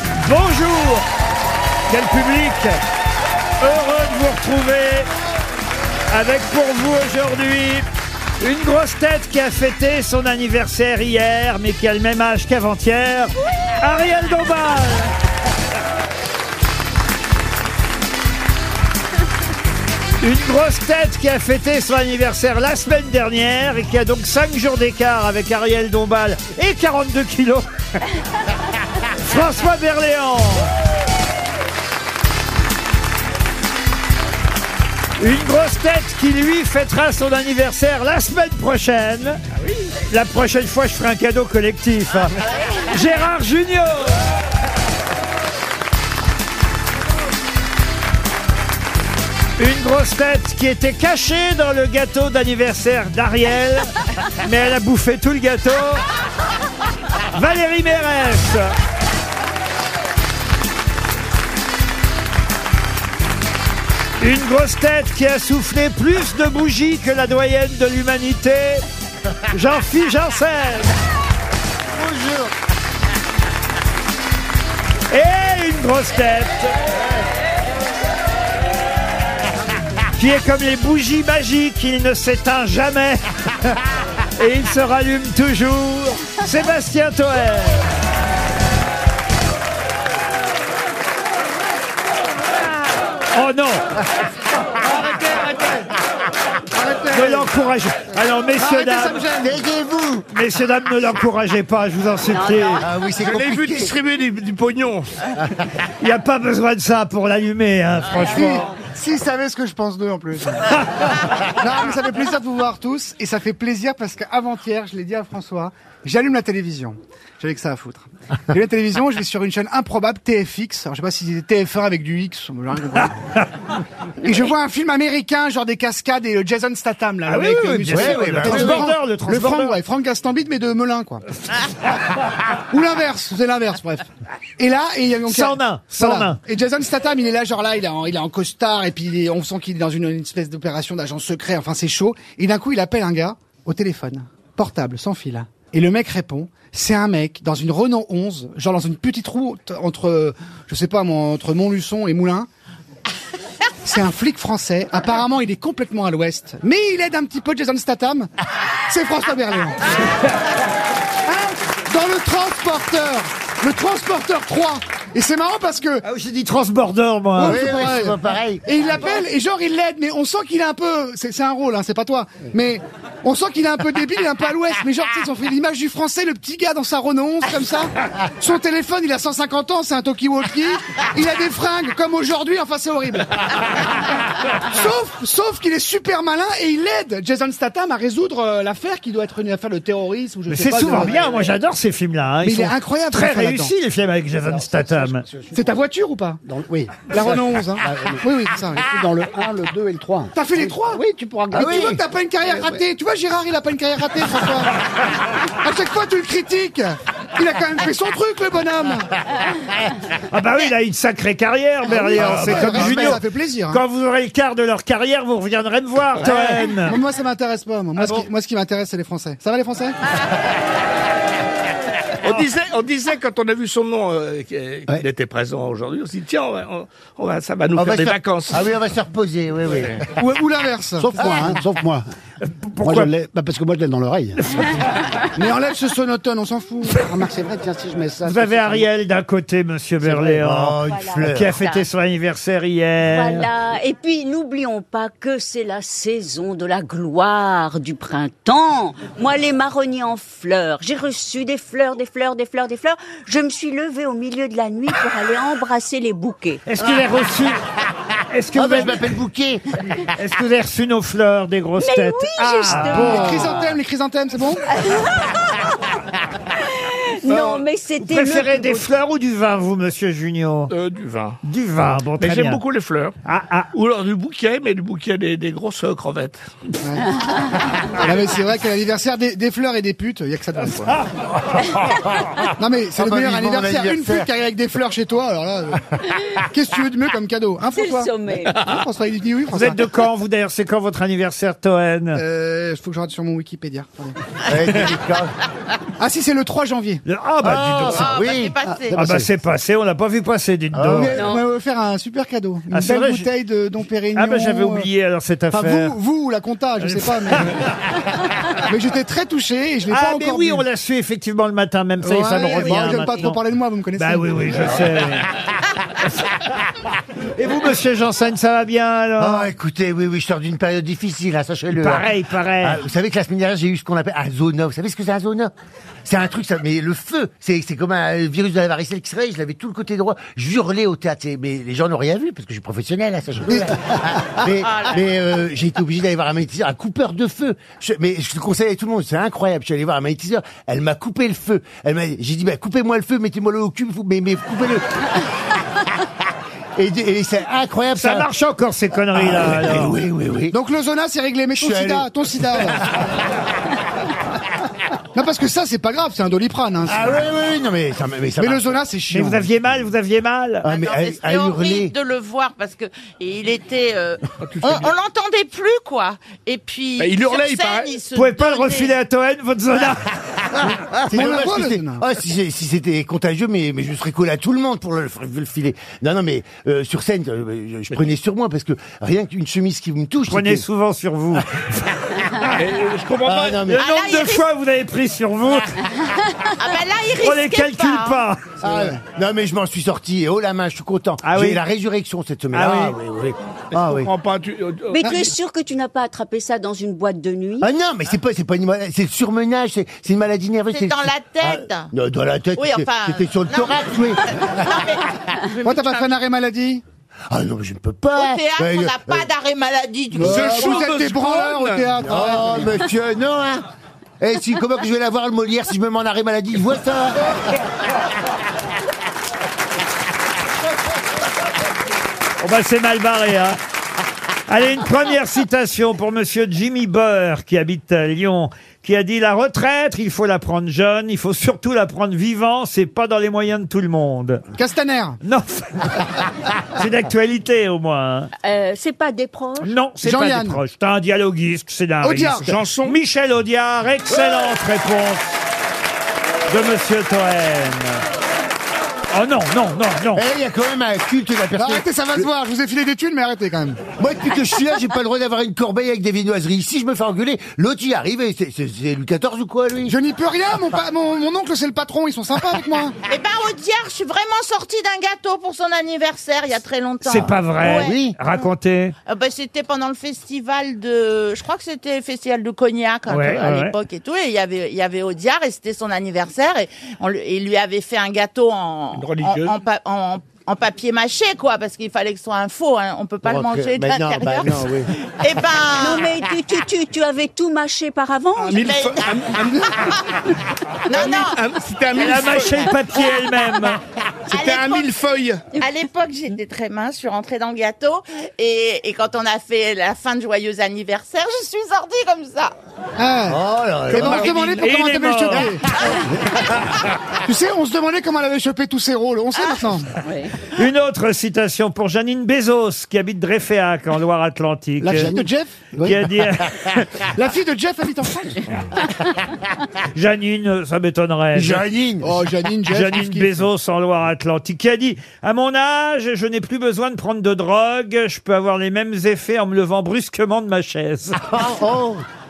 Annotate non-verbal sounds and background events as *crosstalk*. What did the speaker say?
Bonjour Quel public Heureux de vous retrouver avec pour vous aujourd'hui une grosse tête qui a fêté son anniversaire hier, mais qui a le même âge qu'avant-hier, Ariel Dombal Une grosse tête qui a fêté son anniversaire la semaine dernière et qui a donc 5 jours d'écart avec Ariel Dombal et 42 kilos. François Berléand. Une grosse tête qui, lui, fêtera son anniversaire la semaine prochaine. La prochaine fois, je ferai un cadeau collectif. hein. Gérard Junior. Une grosse tête qui était cachée dans le gâteau d'anniversaire *laughs* d'Ariel, mais elle a bouffé tout le gâteau. Valérie Mérès. Une grosse tête qui a soufflé plus de bougies que la doyenne de l'humanité, Jean-Philippe Janssen. Bonjour. Et une grosse tête qui est comme les bougies magiques, il ne s'éteint jamais et il se rallume toujours. Sébastien Toer. Oh non Ne l'encouragez Alors, messieurs, dames, Taisez-vous messieurs, dames, ne l'encouragez pas, je vous en supplie. Ah oui, c'est J'ai vu compliqué. distribuer du, du pognon. Il n'y a pas besoin de ça pour l'allumer, hein, Si, franchement. si savait ce que je pense d'eux en plus. non, mais ça fait plaisir de vous voir tous et ça fait plaisir parce qu'avant-hier, je l'ai dit à François, j'allume la télévision. J'avais que ça à foutre. J'allume la télévision, je vais sur une chaîne improbable TFX. Alors je sais pas si c'était TF1 avec du X. mais j'ai rien compris. Et je vois un film américain, genre des cascades et euh, Jason Statham là. Ah le oui, mec, oui, euh, bien musclé, sûr, ouais, le bah, transborder, le Le transborder. Franck, ouais, Franck Gastambide mais de Melun quoi. Ou l'inverse, c'est l'inverse, bref. Et là, et il y a donc Sans nain, sans nain. Et Jason Statham, il est là, genre là, il est en, il est en costard, et puis il est- on sent qu'il est dans une, une espèce d'opération d'agent secret, enfin c'est chaud. Et d'un coup, il appelle un gars au téléphone, portable, sans fil. hein. Et le mec répond, c'est un mec dans une Renault 11, genre dans une petite route entre, euh, je sais pas moi, entre Montluçon et Moulins. C'est un flic français. Apparemment, il est complètement à l'ouest. Mais il aide un petit peu Jason Statham. C'est François Berléand. Hein dans le transporteur. Le transporteur 3. Et c'est marrant parce que. Ah oui, J'ai dit transborder, moi. Ouais, c'est pareil. pareil. Et il l'appelle et genre il l'aide, mais on sent qu'il est un peu. C'est c'est un rôle, hein, c'est pas toi. Mais on sent qu'il est un peu débile, il est un peu à l'ouest. Mais genre, tu sais, ils ont fait l'image du français, le petit gars dans sa Renault 11 comme ça. Son téléphone, il a 150 ans, c'est un Tokiwoki. Il a des fringues comme aujourd'hui, enfin c'est horrible. Sauf, sauf qu'il est super malin et il aide Jason Statham à résoudre euh, l'affaire qui doit être une affaire de terrorisme ou je Mais sais c'est pas, souvent de- bien, moi j'adore ces films-là. hein. Ils Mais il est sont incroyable, Très Vincent, là-dedans. réussi les films avec Jason Statham. C'est ta voiture ou pas Dans le- oui. La Renault 11, hein. Ah, oui. Oui, oui, c'est ça. oui. Dans le 1, le 2 et le 3. T'as fait les trois Oui, tu pourras Mais regarder. tu vois que t'as pas une carrière ratée. Tu vois, Gérard, il a pas une carrière ratée, François. à chaque fois, tu le critiques. Il a quand même fait son truc, le bonhomme. Ah bah oui, il a une sacrée carrière, Berléand. Ah, c'est bah, comme bah, Junio. Ça fait plaisir. hein. Quand vous aurez le quart de leur carrière, vous reviendrez me voir, Toen. Bon, Moi, ça m'intéresse pas. Moi, Moi, ce Ah bon qui- moi, ce qui m'intéresse, c'est les Français. Ça va, les Français On disait, on disait quand on a vu son nom euh, qu'il était présent aujourd'hui, on s'est dit tiens, on va- on- on va- ça va nous faire des se- vacances. Ah oui, on va se reposer, oui, oui. Ou, ou l'inverse. Sauf moi, hein, sauf *laughs* moi. pourquoi moi je l'ai- bah, Parce que moi, je l'ai dans l'oreille. Mais enlève ce sonotone, on s'en fout. Remarque, Ah, c'est vrai, tiens, si je mets ça. Vous avez Ariel d'un côté, Monsieur Berléand, bah, Oh, une fleur. qui a fêté son anniversaire hier. Voilà. Et puis, n'oublions pas que c'est la saison de la gloire du printemps. Moi, les marronniers en fleurs, j'ai reçu des fleurs, des fleurs, des fleurs, des fleurs. Je me suis levée au milieu de la nuit pour *laughs* aller embrasser les bouquets. Est-ce qu'il est reçu Est-ce que, Ah, vous bah, je avez... m'appelle Bouquet. est-ce que vous avez reçu nos fleurs des grosses Mais têtes oui, Ah, justement. Les chrysanthèmes, les chrysanthèmes, c'est bon *laughs* Non, mais c'était Vous le préférez plus des beau- fleurs ou du vin, vous, monsieur Junior Euh, du vin. Du vin, bon, très Mais bien. j'aime beaucoup les fleurs. Ah, ah, Ou alors du bouquet, mais du bouquet des, des grosses euh, crevettes. Ah, mais c'est vrai qu'à l'anniversaire des, des fleurs et des putes, il y a que ça de bon, quoi. Non mais c'est le bah, meilleur vivement mon anniversaire. Une anniversaire. pute qui arrive avec des fleurs chez toi, alors là, euh, qu'est-ce que tu veux de mieux comme cadeau Hein C'est François le sommet. Hein, François, il dit oui, vous François. êtes de quand, vous d'ailleurs C'est quand votre anniversaire, Toen Euh, faut que je regarde sur mon Wikipédia. Attendez. Ouais, délicat. Ah si, c'est le 3 janvier. Le- Ah, bah, dis donc. Ah, bah, Oui. c'est passé. Ah, bah, c'est passé, on l'a pas vu passer, dites Ah, donc. Mais On m'avait offert un super cadeau. Une Ah, c'est belle vrai, bouteille de Dom Pérignon. Ah, bah, j'avais euh, oublié alors cette Enfin, affaire. vous, vous ou la compta, je sais pas, mais, euh, mais j'étais très touché et je l'ai Ah, pas mais encore oui, vu. on l'a su effectivement le matin, même ça, et ça me Ouais, revient. bon, j'aime pas maintenant. trop parler de moi, vous me connaissez. Bah oui, oui, je *laughs* sais. Et vous, monsieur Janssen, ça va bien alors Ah, écoutez, oui, oui, je sors d'une période difficile, hein, sachez-le. Pareil, pareil. Ah, vous savez que la semaine dernière, j'ai eu ce qu'on appelle un zona. Vous savez ce que c'est un zona C'est un truc, ça, mais le feu, c'est c'est comme un virus de la varicelle qui se réveille. Je l'avais tout le côté droit. J'hurlais au théâtre, et- mais les gens n'ont rien vu parce que je suis professionnel, hein, *laughs* sachez-le. Ah, mais mais, euh, j'ai été obligé d'aller voir un magnétiseur, un coupeur de feu. Je- mais je le conseille à tout le monde, c'est incroyable. Je suis allé voir un magnétiseur, elle m'a coupé le feu. Elle m'a, j'ai dit, bah, coupez-moi le feu, mettez-moi le au cul, vous- mais, mais coupez-le. Et, et c'est incroyable Ça marche encore ces conneries là. ah, alors. oui, oui, oui. Donc le zona, c'est réglé, mais ton Je suis sida, allé- ton sida. ouais. non, parce que ça, c'est pas grave, c'est un doliprane. hein. Ah oui, oui, oui, non, mais ça, m'a- mais ça mais le m'a- zona, c'est Mais chiant. eh, vous aviez mal, vous aviez mal. Ah, mais Non, à- mais à c'était horrible hurler. de le voir parce que il était, euh, Ah, on, on l'entendait plus quoi. Et puis Bah, il hurlait, sur il scène, paraît. il se Vous pouvez pas le donnait. refiler à Toen, *laughs* votre *laughs* zona C'est Mais on dommage la voit, que le c'est- zona. Ah, si, j'ai- si c'était contagieux, mais, mais je serais collé à tout le monde pour le, le filer. Non, non, mais euh, sur scène, euh, je prenais sur moi parce que rien qu'une chemise qui me touche. Prenez c'était- souvent sur *laughs* vous. Et, euh, je comprends Ah, pas. non, Le mais... Ah, là, nombre il de risque- fois vous avez pris sur vous, Ah bah là, il on les risquait calcule hein. pas. Ah, ouais. non, mais je m'en suis sorti et oh la main, je suis content. Ah J'ai oui. la résurrection cette semaine. Ah oui, oui. Ah, oui. Je comprends pas. tu- euh, euh, Mais tu ah. es sûr que tu n'as pas attrapé ça dans une boîte de nuit Ah non, mais c'est pas, c'est pas une maladie, c'est le surmenage, c'est, c'est une maladie nerveuse. C'est dans la tête. Ah, non, dans la tête. Oui, c'est- enfin, C'était sur le *laughs* non, thorax, oui. Moi, t'as pas fait un arrêt maladie Ah non, mais je ne peux pas. Au théâtre, Ouais, on euh, n'a pas d'arrêt maladie du coup. Ce Ah, Vous show êtes de des branleurs au Swan. théâtre. Oh, monsieur, non, hein Eh, si, comment que je vais la voir, le Molière, si je me mets en arrêt maladie Je vois ça On va c'est mal barré, hein. Allez, une première citation pour monsieur Jimmy Burr, qui habite à Lyon, qui a dit La retraite, il faut la prendre jeune, il faut surtout la prendre vivant, c'est pas dans les moyens de tout le monde. Castaner. Non, c'est d'actualité au moins. hein. Euh, C'est pas des proches Non, c'est pas Jean-Yann. des proches. C'est un dialoguiste, scénariste. Audiard. Janson. Michel Audiard, excellente réponse de monsieur Toen. Oh non, non, non, non. Eh, il y a quand même un culte de la Bah, personne. arrêtez, ça va se voir. Je vous ai filé des thunes, mais arrêtez quand même. Moi, depuis que je suis là, j'ai pas le droit d'avoir une corbeille avec des viennoiseries. Ici, je me fais engueuler. L'autre, il arrive et c'est, c'est, c'est Louis XIV ou quoi, lui Je n'y peux rien. Mon, pa- mon, mon oncle, c'est le patron. Ils sont sympas avec moi. *laughs* Eh ben Audiard, je suis vraiment sortie d'un gâteau pour son anniversaire il y a très longtemps. C'est pas vrai. Ouais. Oui. Racontez. Ah bah, c'était pendant le festival de, je crois que c'était le festival de Cognac hein, Ouais, à ouais, l'époque et tout. Et il y avait, il y avait Audiard et c'était son anniversaire et on lui, il lui avait fait un gâteau en, Une religieuse. en, en pa- en- en papier mâché quoi, parce qu'il fallait que ce soit un faux. Hein, on peut pas le Oh, que- manger de mais non, l'intérieur. bah non, oui. *laughs* Eh ben. Non mais tu, tu, tu, tu avais tout mâché par avant Ah, mille mais- feux- un- un- Non, non, un- C'était un Elle a mâché millefeuille. le papier elle-même. C'était À un l'époque- millefeuille. à l'époque, j'étais très mince, je suis rentrée dans le gâteau, et, et quand on a fait la fin de Joyeux anniversaire, je suis sortie comme ça. Ah. Oh là là. Et ben, on se demandait Et comment il est t'avais mort. chopé. *laughs* tu sais, on se demandait comment elle avait chopé tous ses rôles. On sait Ah. maintenant. Une autre citation pour Janine Bezos, qui habite Dreyféac, en Loire-Atlantique. La euh, fille de Jeff Qui *laughs* a dit, *laughs* La fille de Jeff habite en France. Janine, ça m'étonnerait. Janine Oh, Janine, Jeff. Janine Kifkif. Bezos en Loire-Atlantique, qui a dit À mon âge, je n'ai plus besoin de prendre de drogue, je peux avoir les mêmes effets en me levant brusquement de ma chaise. Oh,